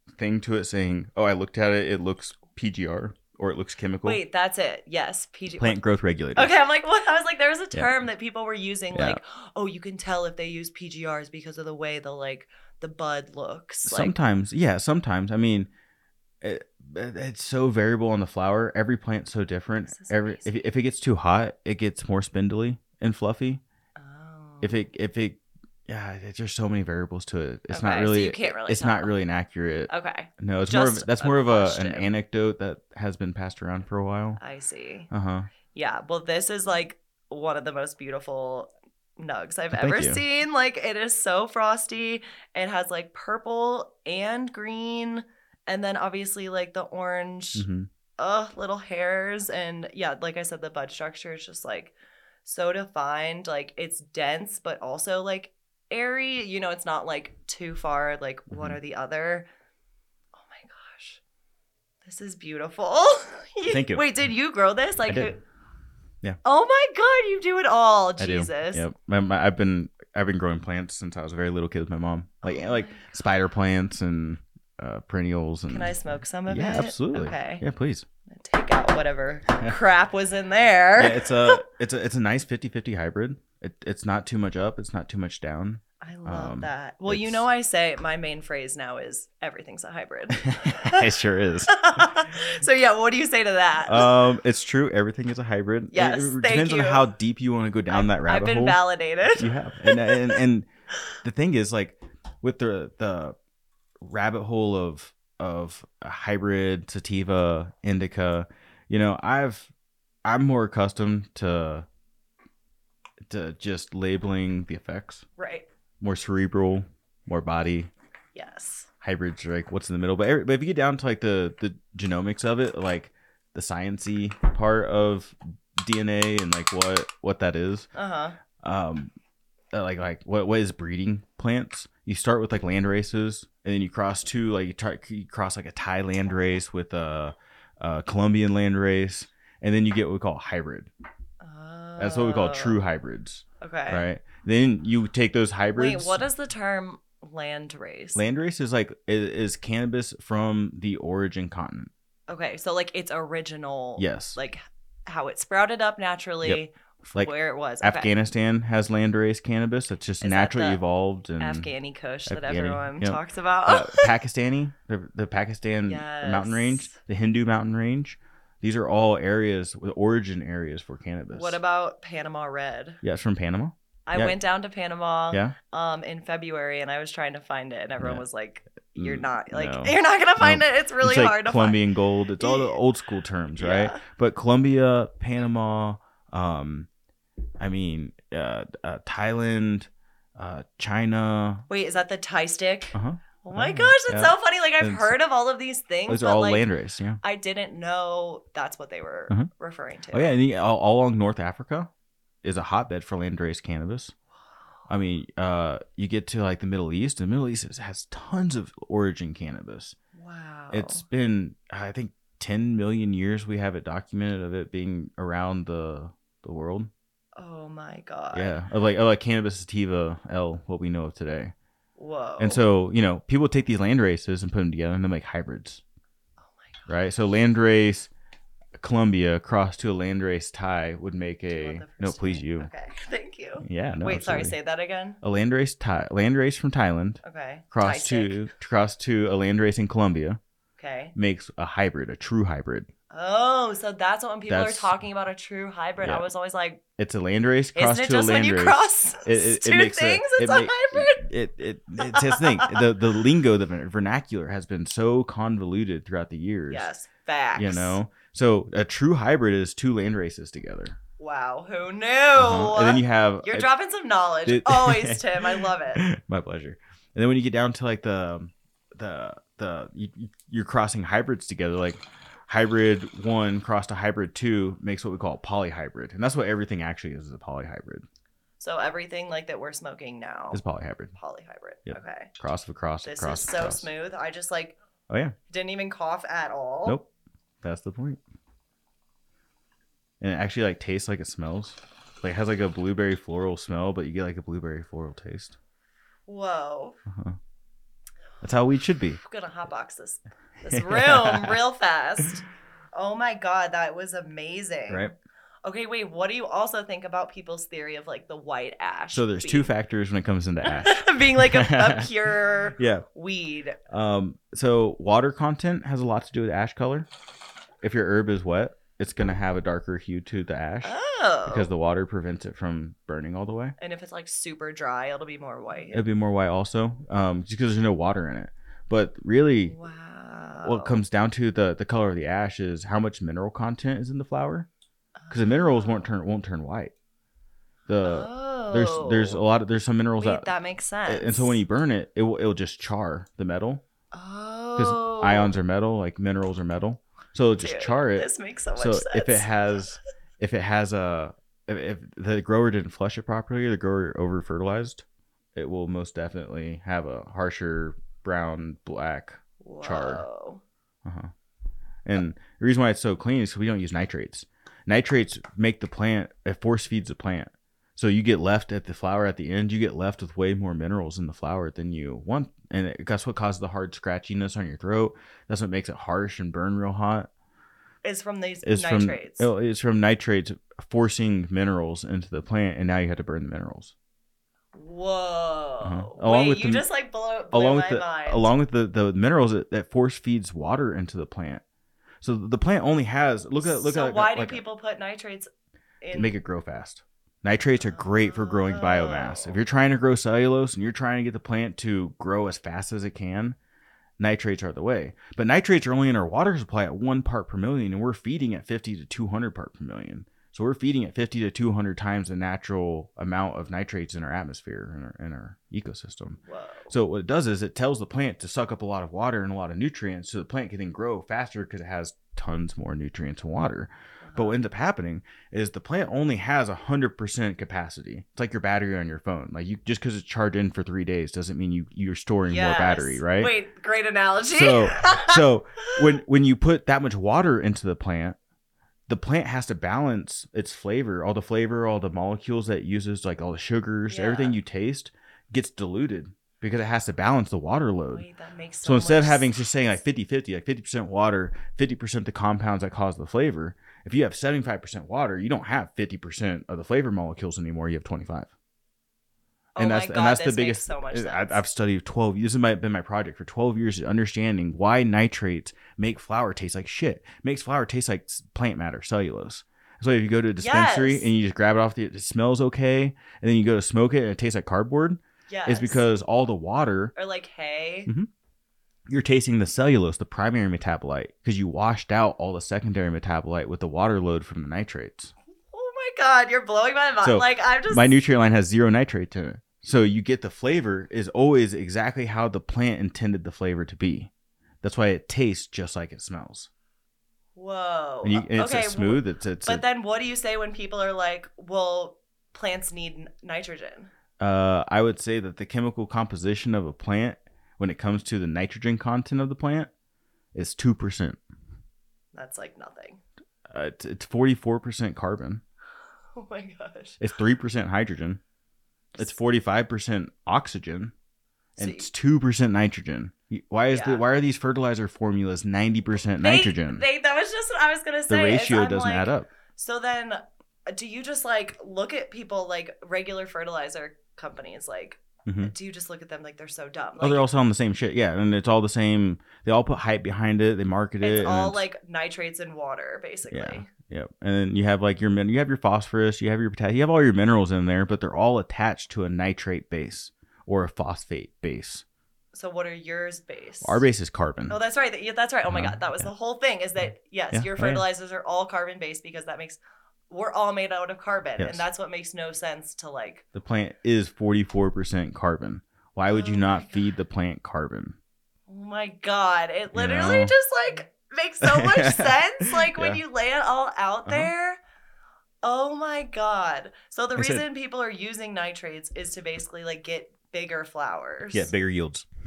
thing to it saying, "Oh, I looked at it, it looks PGR or it looks chemical." wait, that's it. Yes, PG. Plant growth regulator. Okay, I'm like, what? I was like, there was a Yeah. term that people were using, Yeah. like, oh, you can tell if they use PGRs because of the way the like the bud looks. Like, Sometimes, yeah, sometimes. I mean, it, it- it's so variable on the flower. Every plant's so different. This is Every if, amazing. if it gets too hot, it gets more spindly and fluffy. oh. If it if it yeah, it's just so many variables to it. It's not Okay, so really. you can't really It's not tell. really an accurate okay, No, it's more of Just that's a more of a, an question. anecdote that has been passed around for a while. I see. Uh huh. Yeah. Well, this is like one of the most beautiful nugs I've Thank ever you. seen. Like, it is so frosty. It has like purple and green, and then obviously like the orange. hmm uh little hairs and yeah like i said the bud structure is just like so defined like it's dense but also like airy you know it's not like too far like one Mhm. or the other oh my gosh this is beautiful Thank you. wait did you grow this like did. who- Yeah. oh my god you do it all I do. jesus Yep. My, my, I've been I've been growing plants since I was a very little kid with my mom. Like Oh like my God. spider plants and uh, perennials and. can i smoke some of yeah, it absolutely. okay Yeah, please. take out whatever crap was in there Yeah, it's a it's a it's a nice 50-50 hybrid. It, it's not too much up. It's not too much down. I love Um, that. Well, you it's- know, I say my main phrase now is everything's a hybrid. it sure is. so yeah, what do you say to that? Um, it's true. Everything is a hybrid. It- Yes, it, thank depends you. on how deep you want to go down that rabbit I've been hole. validated. you have and, and and the thing is like with the the rabbit hole of of a hybrid sativa indica you know i've i'm more accustomed to to just labeling the effects Right. more cerebral more body Yes. hybrids are like what's in the middle but, every, but if you get down to like the the genomics of it like the sciency part of dna and like what what that is Uh huh. um uh, like like what what is breeding plants you start with like land races and then you cross two like you try you cross like a thai land race with a, a colombian land race and then you get what we call a hybrid that's what we call true hybrids Oh, Okay. right then you take those Wait, hybrids what is the term land race? land race is like is, is cannabis from the origin continent Okay, so like its original. yes Like how it sprouted up naturally. Like where it was. afghanistan has land race cannabis that's just Is that naturally the evolved and Okay. Afghani Kush that Afghani, everyone yeah. talks about. uh, Pakistani, the, the Pakistan mountain range, Oh. Yes. the Hindu mountain range. These are all areas with origin areas for cannabis. what about Panama Red? Yeah, it's from Panama. I Yeah. went down to Panama. Yeah, um in February and I was trying to find it and everyone Yeah. was like you're Mm, not like no. you're not gonna find Nope. it. It's really it's like hard to Colombian gold. It's all the Yeah. old school terms, find. right? But Colombia, Panama, um, I mean, uh, uh, Thailand, uh, China. Wait, is that the tie stick? Uh huh. Oh my Yeah, gosh, that's yeah. so funny. Like I've It's- heard of all of these things, Those but are all like land race. Yeah. I didn't know that's what they were Mhm. referring to. Oh yeah, and you- all, all along North Africa is a hotbed for land raised cannabis. I mean, uh, you get to like the Middle East, and the Middle East is- has tons of origin cannabis. Wow. It's been, I think, ten million years we have it documented of it being around the the world. oh my god. Yeah, of like of like cannabis sativa L, what we know of today. Whoa. And so you know, people take these land races and put them together and they make hybrids, Oh my right? So land race. Columbia crossed to a land race tie would make God. Do you a want the first no please one? you Okay. Thank you. yeah no, Wait, sorry, absolutely. say that again. a land race Thai, land race from Thailand Okay. Tie cross stick. to cross to a land race in Colombia Okay. makes a hybrid, a true hybrid. Oh, so that's what when people That's- are talking about a true hybrid. Yeah. I was always like, It's a land race cross isn't it to a just land when you race. cross It- it- it two makes a- things? it it's a ma- hybrid. It, it, it's his thing. The the lingo, the vernacular has been so convoluted throughout the years. Yes. Facts. You know? So a true hybrid is two land races together. Wow. Who knew? Uh-huh. And then you have Oh, You're dropping some knowledge. Dude. Always, Tim. I love it. My pleasure. And then when you get down to like the um, the the you, you- you're crossing hybrids together, like hybrid one crossed to hybrid two makes what we call a polyhybrid, and that's what everything actually is is a polyhybrid. So everything like that we're smoking now It's a polyhybrid. polyhybrid. Yep. Okay. Cross of a cross. of This cross is of so cross. smooth. Oh. I just like Oh yeah. didn't even cough at all. Nope. That's the point. And it actually like tastes like it smells. Like it has like a blueberry floral smell, but you get like a blueberry floral taste. Whoa. Uh-huh. That's how we should be. I'm gonna hotbox this this room real fast. Oh my god, that was amazing. Right. Okay, wait, what do you also think about people's theory of like the white ash? So there's being- two factors when it comes into ash. being like a, a pure yeah. weed. Um, so water content has a lot to do with ash color. If your herb is wet, it's gonna have a darker hue to the ash Oh. because the water prevents it from burning all the way. and if it's like super dry, it'll be more white. It'd be more white also, um, just because there's no water in it. But really, Wow. what comes down to the the color of the ash is how much mineral content is in the flower, because the minerals won't turn won't turn white. The Oh. there's there's a lot of there's some minerals Wait, that, that makes sense. and so when you burn it, it will it'll just char the metal. oh Ions are metal, like minerals are metal, so it'll just Dude, char it. This makes so much so sense. if it has if it has a if, if the grower didn't flush it properly the grower over fertilized it will most definitely have a harsher brown black char. Whoa. uh-huh. and the reason why it's so clean is 'cause we don't use nitrates nitrates make the plant it force feeds the plant so you get left at the flower at the end you get left with way more minerals in the flower than you want and it, that's what causes the hard scratchiness on your throat that's what makes it harsh and burn real hot It's from these is nitrates. from oh, it's from nitrates forcing minerals into the plant, and now you have to burn the minerals Whoa. Uh-huh. Along Wait, with you the- just like blow, blew along my with the mind. along with the the minerals that, that force feeds water into the plant. So the plant only has look at look so at why like, do people put nitrates to in? make it grow fast. Nitrates are great for growing biomass. If you're trying to grow cellulose and you're trying to get the plant to grow as fast as it can, nitrates are the way. But nitrates are only in our water supply at one part per million, and we're feeding at 50 to 200 part per million. So we're feeding at 50 to 200 times the natural amount of nitrates in our atmosphere and our, in our ecosystem. Whoa. So what it does is it tells the plant to suck up a lot of water and a lot of nutrients, so the plant can then grow faster because it has tons more nutrients and water. But what ends up happening is the plant only has a hundred percent capacity. It's like your battery on your phone. Like you just because it's charged in for three days doesn't mean you you're storing more Yes. battery, right? Wait, great analogy. So so when when you put that much water into the plant, the plant has to balance its flavor, all the flavor, all the molecules that it uses, like all the sugars, Yeah. everything you taste gets diluted because it has to balance the water load. Wait, that makes so, So instead of much having sense. just saying like 50 50, like 50% water, 50% the compounds that cause the flavor, if you have 75% water, you don't have 50% of the flavor molecules anymore. You have oh 25. and my that's- and God, that's the this makes biggest- So much sense. I, I've studied 12 years. This has been my project for 12 years, is understanding why nitrates make flour taste like shit, makes flour taste like s- plant matter, cellulose. So if you go to a dispensary Yes. and you just grab it off the, it smells okay, and then you go to smoke it and it tastes like cardboard, yes. is because Mm-hmm. all the water or like hay. you're tasting the cellulose, the primary metabolite, because you washed out all the secondary metabolite with the water load from the nitrates. Oh my God, you're blowing my mind. So, like I'm just My nutrient line has zero nitrates in it. So you get the flavor is always exactly how the plant intended the flavor to be. That's why it tastes just like it smells. Whoa. And, you, and it's a okay. smooth. It's it's But a, then what do you say when people are like, well, plants need n- nitrogen? uh, I would say that the chemical composition of a plant, when it comes to the nitrogen content of the plant, is two percent. That's like nothing. Uh, it's it's forty four percent carbon. Oh my gosh. It's three percent hydrogen. It's forty five percent oxygen, and So it's two percent nitrogen. Y- Why is Yeah. the why are these fertilizer formulas ninety percent They- nitrogen? They, that was just what I was gonna say. the is ratio I'm doesn't like, add up. So then, uh, do you just like look at people like regular fertilizer companies? Like, Mhm. do you just look at them like they're so dumb? Like, oh, they're all selling the same shit. Yeah, and it's all the same. They all put hype behind it. They market it. it's and all it's- like nitrates and water, basically. Yeah. Yep. And then you have like your min- you have your phosphorus, you have your potassium, you have all your minerals in there, but they're all attached to a nitrate base or a phosphate base. So what are yours based? Our base is carbon. Oh, that's right. That- yeah, That's right. Oh my Uh-huh. god, that was Yeah. the whole thing. Is that yes, Yeah. your Oh, yeah. fertilizers are all carbon based because that makes we're all made out of carbon, Yes. and that's what makes no sense to like. the plant is 44% carbon. Why would you Oh not my feed the plant carbon? Oh my god, it You literally know? just like makes so much sense. Like when Yeah. you lay it all out Uh-huh. there. Oh my god. So the I said- reason people are using nitrates is to basically like get bigger flowers. Yeah, bigger yields.